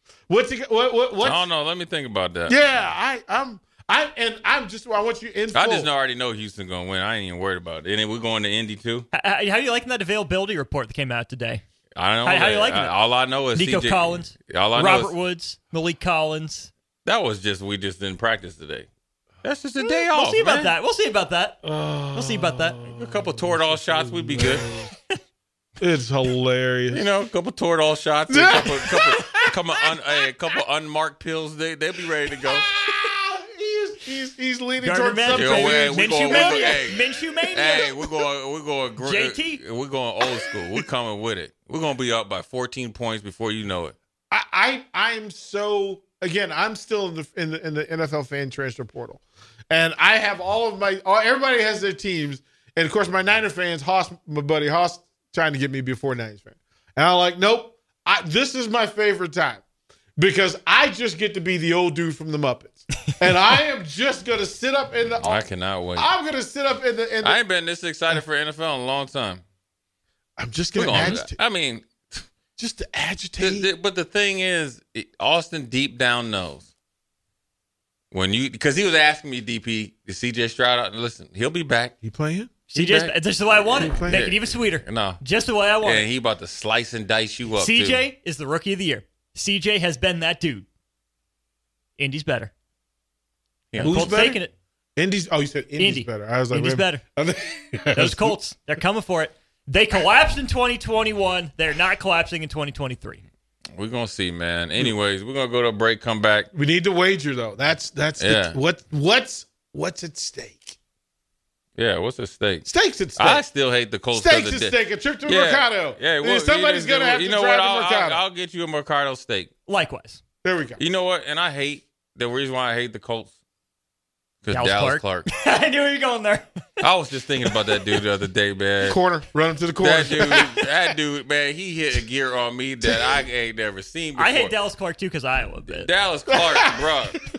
what's he? What? What? I What's, don't know. Let me think about that. yeah, I. I'm. I and I'm just. I want you in. I full. just know I already know Houston gonna win. I ain't even worried about it. And then we're going to Indy too. H- h- uh, How are you liking that availability report that came out today? I don't know. How- how that. you liking I- it? All I know is Nico CJ Collins, All I know Robert is- Woods, Malik Collins. That was just we just didn't practice today. That's just a day We'll off. see about man. that. We'll see about that. Oh. we'll see about that. A couple toward all shots, we'd be good. It's hilarious. You know, a couple toward all shots, a couple, couple, couple, un, a couple unmarked pills. They they'll be ready to go. Ah, he's, he's, he's leaning Gardner towards something. Minshew Yo, hey, we Minshew going- we going- Mania. hey. Minshew Mania. Hey, we're going, we're going, gr- JT. We're going old school. We're coming with it. We're gonna be up by 14 points before you know it. I, I I'm so again. I'm still in the in the in the NFL fan transfer portal, and I have all of my. All, everybody has their teams, and of course my Niner fans. Haas, my buddy Haas, trying to get me before Niners fan, and I'm like, nope. I, this is my favorite time because I just get to be the old dude from the Muppets, and I am just gonna sit up in the. I cannot wait. I'm gonna sit up in the. In the I ain't been this excited for NFL in a long time. I'm just We're gonna going- agitate. I mean, Just to agitate. th- th- but the thing is, it- Austin deep down knows when you because he was asking me DP is CJ Stroud. out? Listen, he'll be back. you playing? CJ's back. That's the way I want it. playing? Make it even sweeter. No, Just the way I want and it. he about to slice and dice you up. too. CJ is the rookie of the year. CJ has been that dude. Indy's better. Yeah. Who's Colts better? taking it. Indies. Oh, you said Indies Indy. better. I was like, Indy's wait a minute. Those Colts, they're coming for it. They collapsed in 2021. They're not collapsing in 2023. We're gonna see, man. Anyways, we're gonna go to a break, come back. we need to wager though. That's that's Yeah. the, what what's what's at stake. Yeah, what's at stake? Stakes at stake. I still hate the Colts. Stakes to at the stake. day. A trip to Yeah, Mercado. yeah. And well, somebody's you gonna know- have you to know drive what? to I'll, Mercado. I'll, I'll get you a Mercado steak. Likewise. there we go. You know what? And I hate the reason why I hate the Colts because Dallas Dallas, Clark. Clark. I knew you were going there. I was just thinking about that dude the other day, man. Corner. Run him to the corner. That dude, that dude, man, he hit a gear on me that I ain't never seen before. I hate Dallas Clark too because Iowa. But Dallas Clark, bro.